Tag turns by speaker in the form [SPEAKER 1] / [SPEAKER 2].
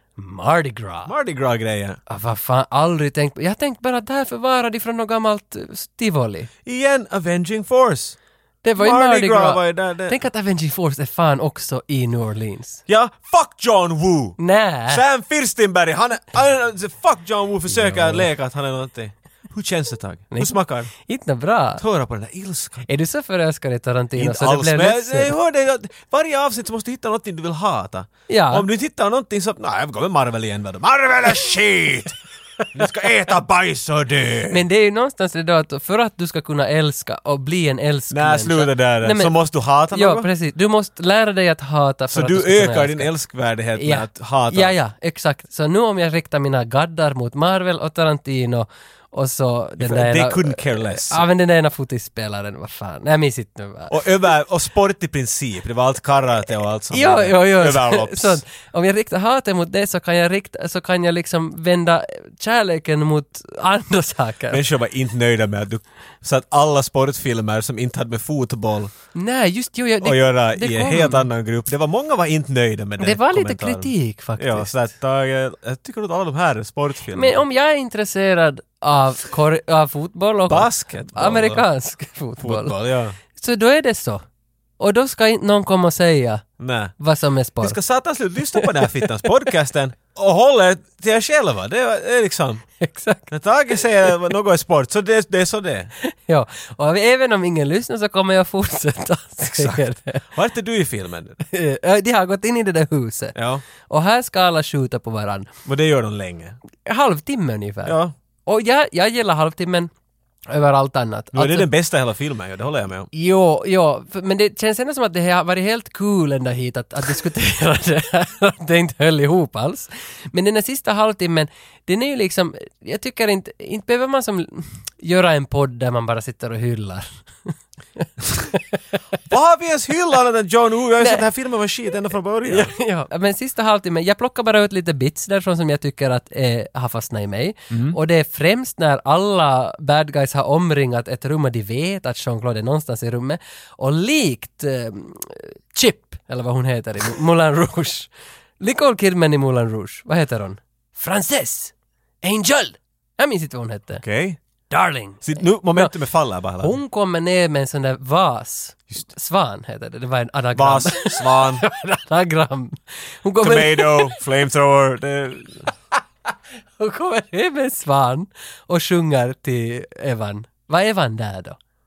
[SPEAKER 1] Mardi Gras.
[SPEAKER 2] Mardi Gras-grejer.
[SPEAKER 1] ah, vad fan, aldrig tänkt på. Jag tänkte bara att det här förvarade ifrån något gammalt eh, tivoli.
[SPEAKER 2] Igen, Avenging Force!
[SPEAKER 1] Det var ju Mardi,
[SPEAKER 2] Mardi
[SPEAKER 1] Gras.
[SPEAKER 2] Gras var ju där, det-
[SPEAKER 1] Tänk att Avenging Force är fan också i New Orleans.
[SPEAKER 2] Ja, fuck John Woo!
[SPEAKER 1] Nej.
[SPEAKER 2] Sam Firstinberg, han är... han är- Fuck John Woo försöker leka att han är någonting. Hur känns det Tage? Hur smakar det?
[SPEAKER 1] Inte nå bra.
[SPEAKER 2] Att höra på den där ilskan.
[SPEAKER 1] Är du så förälskad i Tarantino
[SPEAKER 2] Inte
[SPEAKER 1] så
[SPEAKER 2] alls,
[SPEAKER 1] du
[SPEAKER 2] men
[SPEAKER 1] blev
[SPEAKER 2] jag, jag
[SPEAKER 1] ledsen?
[SPEAKER 2] hörde att varje avsnitt så måste du hitta någonting du vill hata.
[SPEAKER 1] Ja.
[SPEAKER 2] Om du inte hittar någonting så, nej jag går med Marvel igen väl då. Marvel är shit! Du ska äta bajs och dö!
[SPEAKER 1] Men det är ju någonstans det då att för att du ska kunna älska och bli en älskmänniska.
[SPEAKER 2] Nej, sluta där.
[SPEAKER 1] Nej, men-
[SPEAKER 2] så måste du hata
[SPEAKER 1] Ja,
[SPEAKER 2] något.
[SPEAKER 1] precis. Du måste lära dig att hata för
[SPEAKER 2] Så
[SPEAKER 1] att
[SPEAKER 2] du
[SPEAKER 1] ska kunna
[SPEAKER 2] ökar din
[SPEAKER 1] älska.
[SPEAKER 2] älskvärdhet med
[SPEAKER 1] ja.
[SPEAKER 2] att hata.
[SPEAKER 1] Ja, ja, exakt. Så nu om jag riktar mina gaddar mot Marvel och Tarantino och så den
[SPEAKER 2] För
[SPEAKER 1] där
[SPEAKER 2] They
[SPEAKER 1] ena...
[SPEAKER 2] couldn't care less.
[SPEAKER 1] Ja, men den där ena fotispelaren, vad fan. Nej, jag minns inte nu.
[SPEAKER 2] Och, över, och sport i princip, det var allt karate och allt sånt
[SPEAKER 1] Jo,
[SPEAKER 2] där.
[SPEAKER 1] jo, jo.
[SPEAKER 2] Överlopps.
[SPEAKER 1] Så, om jag riktar hatet mot det så kan jag rikta, så kan jag liksom vända kärleken mot andra saker.
[SPEAKER 2] Människor var inte nöjda med att du satt alla sportfilmer som inte hade med fotboll
[SPEAKER 1] Nej, just jo, jag,
[SPEAKER 2] att göra i en
[SPEAKER 1] kom.
[SPEAKER 2] helt annan grupp. Det var många var inte nöjda med den
[SPEAKER 1] Det var lite
[SPEAKER 2] kommentaren.
[SPEAKER 1] kritik faktiskt.
[SPEAKER 2] Ja, så att, jag, jag tycker att alla de här är sportfilmer.
[SPEAKER 1] Men om jag är intresserad av, kor- av fotboll och
[SPEAKER 2] Basketboll.
[SPEAKER 1] amerikansk fotboll,
[SPEAKER 2] Fotboll, ja.
[SPEAKER 1] så då är det så. Och då ska inte någon komma och säga
[SPEAKER 2] Nej.
[SPEAKER 1] vad som är sport.
[SPEAKER 2] Ni ska satans slut lyssna på den här fittans podcasten och hålla er till er själva. Det är, det är liksom...
[SPEAKER 1] Exakt.
[SPEAKER 2] När Tage säger att något är sport, så det, det är så det är.
[SPEAKER 1] Ja. Och även om ingen lyssnar så kommer jag fortsätta. säga det.
[SPEAKER 2] Var är du i filmen?
[SPEAKER 1] Eh, De har gått in i det där huset.
[SPEAKER 2] Ja.
[SPEAKER 1] Och här ska alla skjuta på varandra.
[SPEAKER 2] Och det gör de länge.
[SPEAKER 1] Halvtimme ungefär.
[SPEAKER 2] Ja.
[SPEAKER 1] Och jag, jag gillar halvtimmen över allt annat.
[SPEAKER 2] Nu är det
[SPEAKER 1] Alltså-
[SPEAKER 2] den bästa i hela filmen, ja, det håller jag med om.
[SPEAKER 1] Jo, jo, för- men det känns ändå som att det har varit helt cool ända hit att, att diskutera det här. Att det inte höll ihop alls. Men den här sista halvtimmen, den är ju liksom, jag tycker inte, inte behöver man som göra en podd där man bara sitter och hyllar.
[SPEAKER 2] Vad har vi ens hyllat annat än John Woo? Jag har ju sett den här filmen var shit ända från början.
[SPEAKER 1] ja, men sista halvtimmen, jag plockar bara ut lite bits därifrån som jag tycker att eh, har fastnat i mig.
[SPEAKER 2] Mm.
[SPEAKER 1] Och det är främst när alla bad guys har omringat ett rum och de vet att Jean-Claude är någonstans i rummet. Och likt eh, Chip, eller vad hon heter i Moulin Rouge, Nicole Kidman i Moulin Rouge, vad heter hon? Frances! Angel! Jag minns inte vad hon hette.
[SPEAKER 2] Okej?
[SPEAKER 1] Darling!
[SPEAKER 2] Så nu momentumet faller bara hela tiden.
[SPEAKER 1] Hon kommer ner med en sån där vas.
[SPEAKER 2] Just.
[SPEAKER 1] Svan heter det. Det var en anagram.
[SPEAKER 2] Vas, svan,
[SPEAKER 1] en anagram. Hon kommer,
[SPEAKER 2] tomato, flamethrower. Det...
[SPEAKER 1] hon kommer ner med en svan och sjunger till Evan. Var Evan där då?